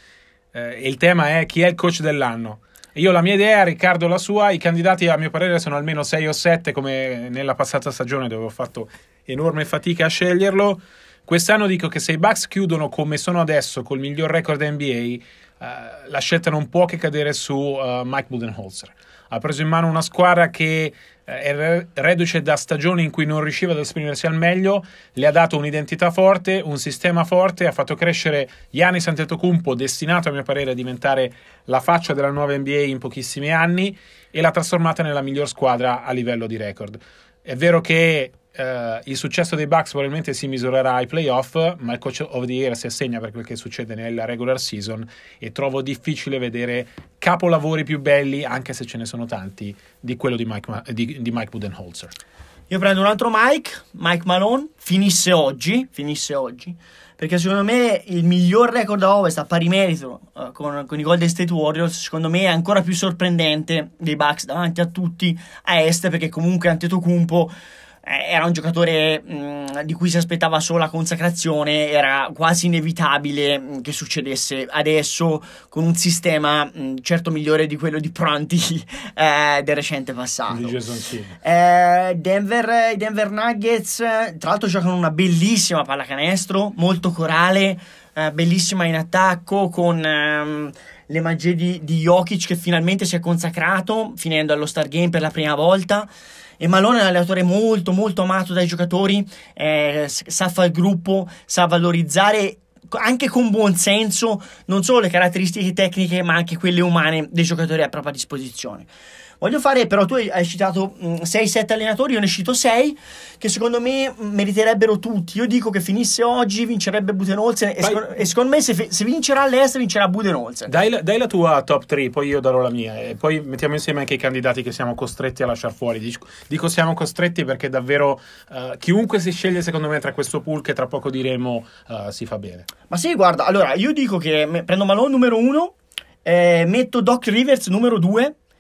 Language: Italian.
eh, il tema è chi è il coach dell'anno. Io la mia idea, Riccardo la sua, i candidati a mio parere sono almeno 6 o 7 come nella passata stagione dove ho fatto enorme fatica a sceglierlo. Quest'anno dico che se i Bucks chiudono come sono adesso col miglior record NBA, eh, la scelta non può che cadere su uh, Mike Budenholzer. Ha preso in mano una squadra che è reduce da stagioni in cui non riusciva ad esprimersi al meglio, le ha dato un'identità forte, un sistema forte, ha fatto crescere Giannis Antetokounmpo, destinato a mio parere a diventare la faccia della nuova NBA in pochissimi anni, e l'ha trasformata nella miglior squadra a livello di record. È vero che eh, il successo dei Bucks probabilmente si misurerà ai playoff, ma il coach of the year si assegna per quel che succede nella regular season e trovo difficile vedere capolavori più belli, anche se ce ne sono tanti, di quello di Mike, di, di Mike Budenholzer. Io prendo un altro Mike, Mike Malone, finisse oggi, finisse oggi, perché secondo me il miglior record a Ovest a pari merito uh, con, con, i Golden State Warriors, secondo me è ancora più sorprendente dei Bucks davanti a tutti a Est, perché comunque Antetokounmpo eh, era un giocatore mh, mm, di cui si aspettava solo la consacrazione, era quasi inevitabile mh, mm, che succedesse adesso con un sistema mh, mm, certo migliore di quello di Pronti eh, del recente passato. Eh, Denver, I Denver Nuggets, tra l'altro, giocano una bellissima pallacanestro, molto corale, eh, bellissima in attacco, con ehm, le magie di, di Jokic che finalmente si è consacrato, finendo allo Star Game per la prima volta. E Malone è un allenatore molto molto amato dai giocatori, eh, sa fare gruppo, sa valorizzare anche con buon senso non solo le caratteristiche tecniche ma anche quelle umane dei giocatori a propria disposizione. Voglio fare, però, tu hai citato 6-7 mm, allenatori, io ne cito 6 che secondo me mm, meriterebbero tutti. Io dico che finisse oggi, vincerebbe Budenholzer e, secondo, e secondo me se, se, vincerà l'Est vincerà Budenholzer. Dai, dai, la tua top 3, poi io darò la mia e poi mettiamo insieme anche i candidati che siamo costretti a lasciare fuori. Dico, dico siamo costretti perché davvero uh, chiunque si sceglie secondo me tra questo pool che tra poco diremo uh, si fa bene. Ma sì, guarda, allora io dico che prendo Malone numero 1, eh, metto Doc Rivers numero 2